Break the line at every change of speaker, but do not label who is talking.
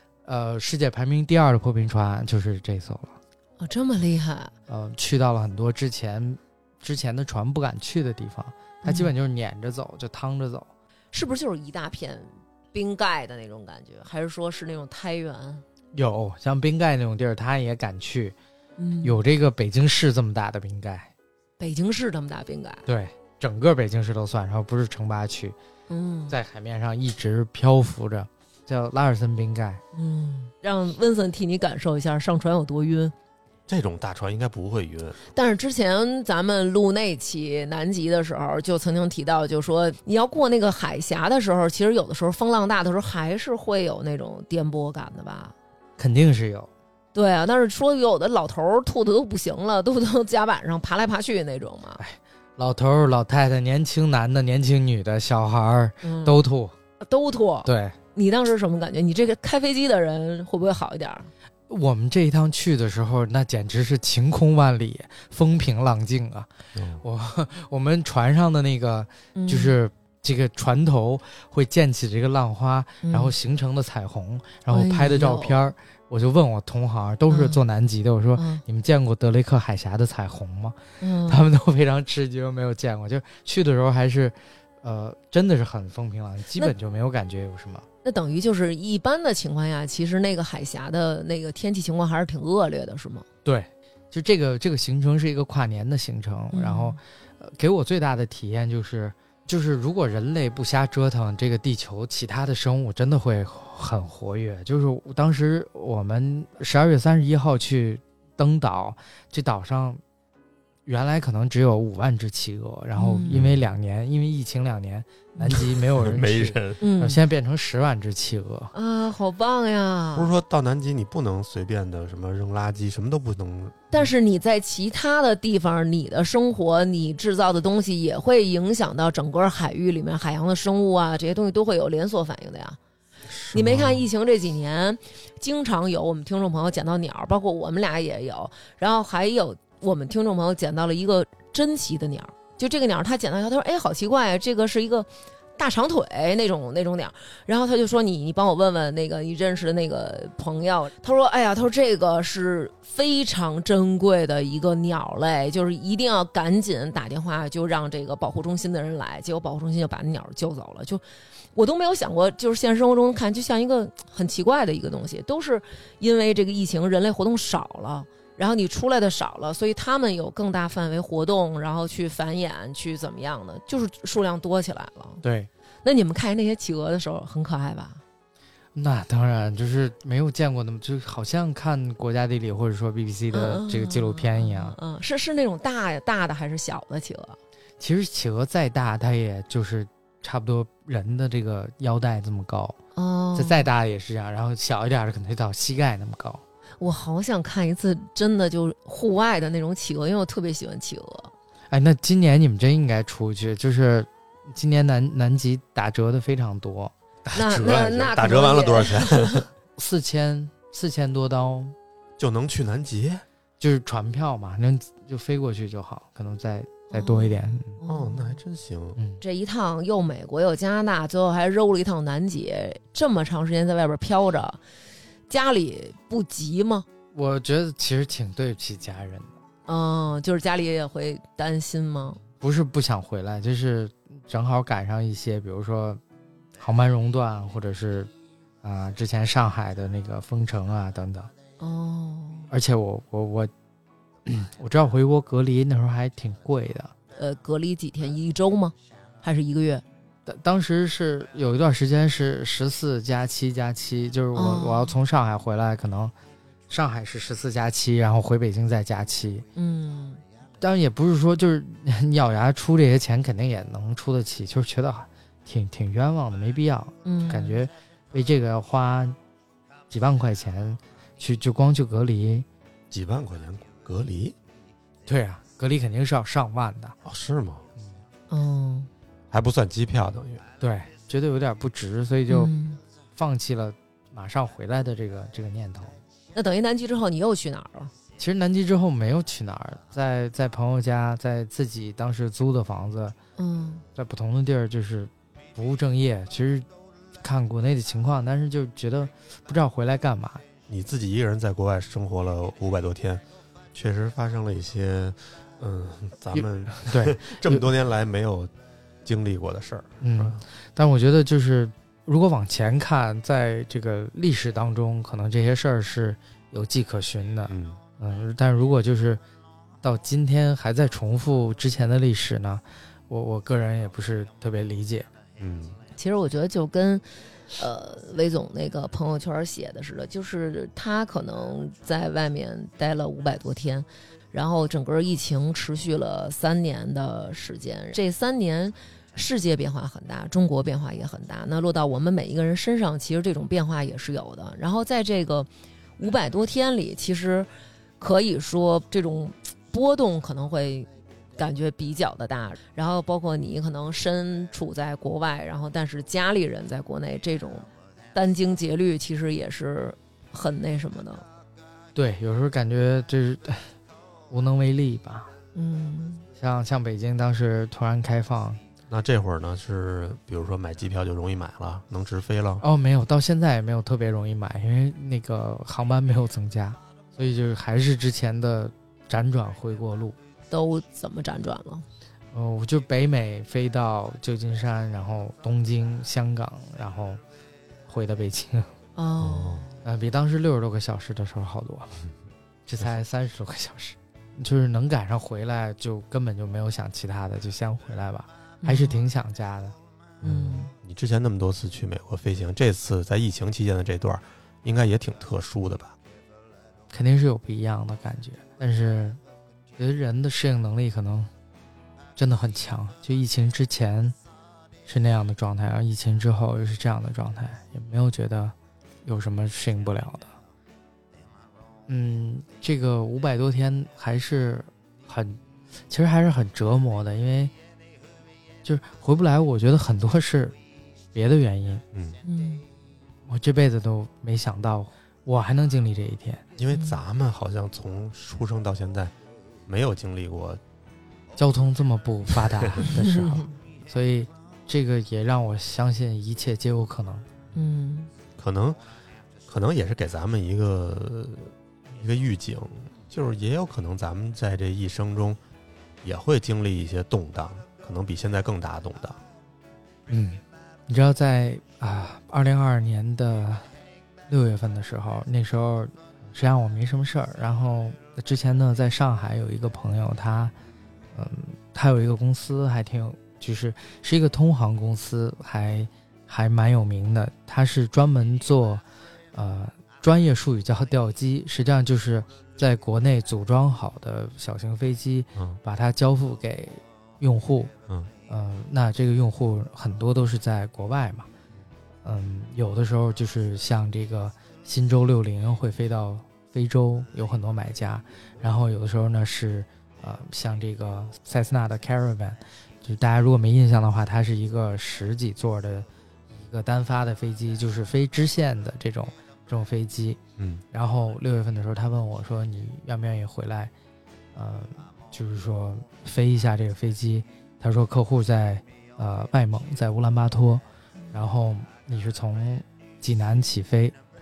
呃，世界排名第二的破冰船就是这艘了。
哦，这么厉害，
呃，去到了很多之前之前的船不敢去的地方，它
嗯
基本就是撵着走，就趟着走。
是不是就是一大片冰盖的那种感觉，还是说是那种苔原？
有像冰盖那种地儿，他也敢去。
嗯，
有这个北京市这么大的冰盖，
北京市这么大冰盖，
对，整个北京市都算，然后不是城八区，
嗯，
在海面上一直漂浮着，叫拉尔森冰盖。
嗯，让温森替你感受一下上船有多晕。
这种大船应该不会晕，
但是之前咱们录那期南极的时候，就曾经提到，就说你要过那个海峡的时候，其实有的时候风浪大的时候，还是会有那种颠簸感的吧。
肯定是有，
对啊，但是说有的老头儿吐的都不行了，都都 甲板上爬来爬去那种嘛，
老头儿、老太太、年轻男的、年轻女的、小孩儿
嗯、
都吐。
都吐。
对
你当时什么感觉？你这个开飞机的人会不会好一点儿？
我们这一趟去的时候，那简直是晴空万里、风平浪静啊！
嗯
我我们船上的那个
嗯
就是这个船头会溅起这个浪花，
嗯哎
然后形成的彩虹，然后拍的照片儿，我就问我同行，都是做南极的，我说。
嗯
你们见过德雷克海峡的彩虹吗？
嗯
他们都非常吃惊，没有见过。就是去的时候还是，呃，真的是很风平浪静，基本就没有感觉有什么。
那等于就是一般的情况下，其实那个海峡的那个天气情况还是挺恶劣的，是吗？
对，就这个这个行程是一个跨年的行程，
嗯
然后、呃给我最大的体验就是，就是如果人类不瞎折腾，这个地球其他的生物真的会很活跃。就是我当时我们十二月三十一号去登岛，这岛上原来可能只有五万只企鹅，然后
嗯
因为两年、因为疫情两年，南 极没有人去
没。人。
嗯
呃现在变成十万只企鹅，
啊，好棒呀！
不是说到南极你不能随便的什么扔垃圾，什么都不能。
但是你在其他的地方，你的生活、你制造的东西也会影响到整个海域里面海洋的生物啊，这些东西都会有连锁反应的呀。你没看疫情这几年，经常有我们听众朋友捡到鸟，包括我们俩也有，然后还有我们听众朋友捡到了一个珍奇的鸟，就这个鸟他捡到以后，他说：“哎，好奇怪啊，这个是一个大长腿那种那种鸟。”然后他就说：“你你帮我问问那个你认识的那个朋友。”他说：“哎呀，他说这个是非常珍贵的一个鸟类，就是一定要赶紧打电话就让这个保护中心的人来。”结果保护中心就把那鸟救走了，就。我都没有想过，就是现实生活中看，就像一个很奇怪的一个东西，都是因为这个疫情，人类活动少了，然后你出来的少了，所以他们有更大范围活动，然后去繁衍，去怎么样的，就是数量多起来了。
对，
那你们看见那些企鹅的时候，很可爱吧？
那当然，就是没有见过那么，就是好像看国家地理或者说 BBC 的这个纪录片一样。
嗯嗯，嗯嗯是是那种大大的还是小的企鹅？
其实企鹅再大，它也就是差不多人的这个腰带这么高，
哦
再再大也是这样，然后小一点的可能就到膝盖那么高。
我好想看一次真的就户外的那种企鹅，因为我特别喜欢企鹅。
哎，那今年你们真应该出去，就是今年南南极打折的非常多，
那
折
那
一下
那
打折完了多少
钱？
钱
四千四千多刀，
就能去南极？
就是船票嘛，那就飞过去就好，可能再再多一点。
哦，那还真行。
嗯，
这一趟又美国又加拿大，最后还揉了一趟南极，这么长时间在外边飘着，家里不急吗？
我觉得其实挺对不起家人的，
嗯，就是家里也会担心吗？
不是不想回来，就是正好赶上一些，比如说航班熔断，或者是啊、之前上海的那个封城啊等等。
哦，
而且我我我， 我知道回国隔离那时候还挺贵的，
呃，隔离几天，一周吗？还是一个月？
当当时是有一段时间是十四加七加七，就是我、
哦
我要从上海回来，可能上海是十四加七，然后回北京再加七。
嗯，
当然也不是说就是 你咬牙出这些钱肯定也能出得起，就是觉得挺挺冤枉的，没必要，
嗯，
感觉为这个要花几万块钱去就光去隔离，
几万块钱隔离
对啊，隔离肯定是要上万的，
哦，是吗？
嗯，
还不算机票，等于
对，觉得有点不值，所以就
嗯
放弃了马上回来的这个这个念头。
那等于南极之后你又去哪儿了？
其实南极之后没有去哪儿，在在朋友家，在自己当时租的房子，
嗯
在不同的地儿就是不务正业。其实看国内的情况，但是就觉得不知道回来干嘛。
你自己一个人在国外生活了五百多天，确实发生了一些，嗯，咱们
对，
这么多年来没有经历过的事儿。
嗯，但我觉得就是如果往前看，在这个历史当中，可能这些事儿是有迹可循的。
嗯，
嗯，但如果就是到今天还在重复之前的历史呢，我我个人也不是特别理解。
嗯，
其实我觉得就跟，呃，魏总那个朋友圈写的似的，就是他可能在外面待了五百多天，然后整个疫情持续了三年的时间，这三年。世界变化很大，中国变化也很大。那落到我们每一个人身上，其实这种变化也是有的。然后在这个五百多天里，其实可以说这种波动可能会感觉比较的大。然后包括你可能身处在国外，然后但是家里人在国内，这种殚精竭虑其实也是很那什么的。
对，有时候感觉这是无能为力吧。
嗯，
像像北京当时突然开放，
那这会儿呢是，比如说买机票就容易买了，能直飞了。
哦，没有，到现在也没有特别容易买，因为那个航班没有增加，所以就是还是之前的辗转回国路。
都怎么辗转了？
哦，我就北美飞到旧金山，然后东京、香港，然后回到北京。
哦，
呃，比当时六十多个小时的时候好多了，这才三十多个小时，就是能赶上回来，就根本就没有想其他的，就先回来吧，还是挺想家的。
嗯
你之前那么多次去美国飞行，这次在疫情期间的这段儿，应该也挺特殊的吧？
肯定是有不一样的感觉，但是觉得人的适应能力可能真的很强。就疫情之前是那样的状态，然后疫情之后又是这样的状态，也没有觉得有什么适应不了的。嗯，这个五百多天还是很，其实还是很折磨的，因为就是回不来，我觉得很多是别的原因，
嗯，
嗯
我这辈子都没想到我还能经历这一天。
因为咱们好像从出生到现在，没有经历过。
交通这么不发达的
嗯
时
啊
候，所以这个也让我相信一切皆有可能。
嗯
可能，可能也是给咱们一个一个预警，就是也有可能咱们在这一生中也会经历一些动荡，可能比现在更大的动荡。
嗯，你知道在啊，二零二二年的六月份的时候，那时候实际上我没什么事儿。然后之前呢，在上海有一个朋友，他嗯，他有一个公司还挺有，就是是一个通航公司，还还蛮有名的。他是专门做呃专业术语叫吊机，实际上就是在国内组装好的小型飞机，
嗯
把它交付给用户。
嗯，
呃，那这个用户很多都是在国外嘛，嗯，有的时候就是像这个新洲六零会飞到非洲，有很多买家，然后有的时候呢是呃像这个塞斯纳的 Caravan，就是大家如果没印象的话，它是一个十几座的一个单发的飞机，就是飞支线的这种这种飞机，
嗯
然后六月份的时候，他问我说：“你愿不愿意回来？呃，就是说飞一下这个飞机。他说客户在呃外蒙，在乌兰巴托，然后你是从济南起飞，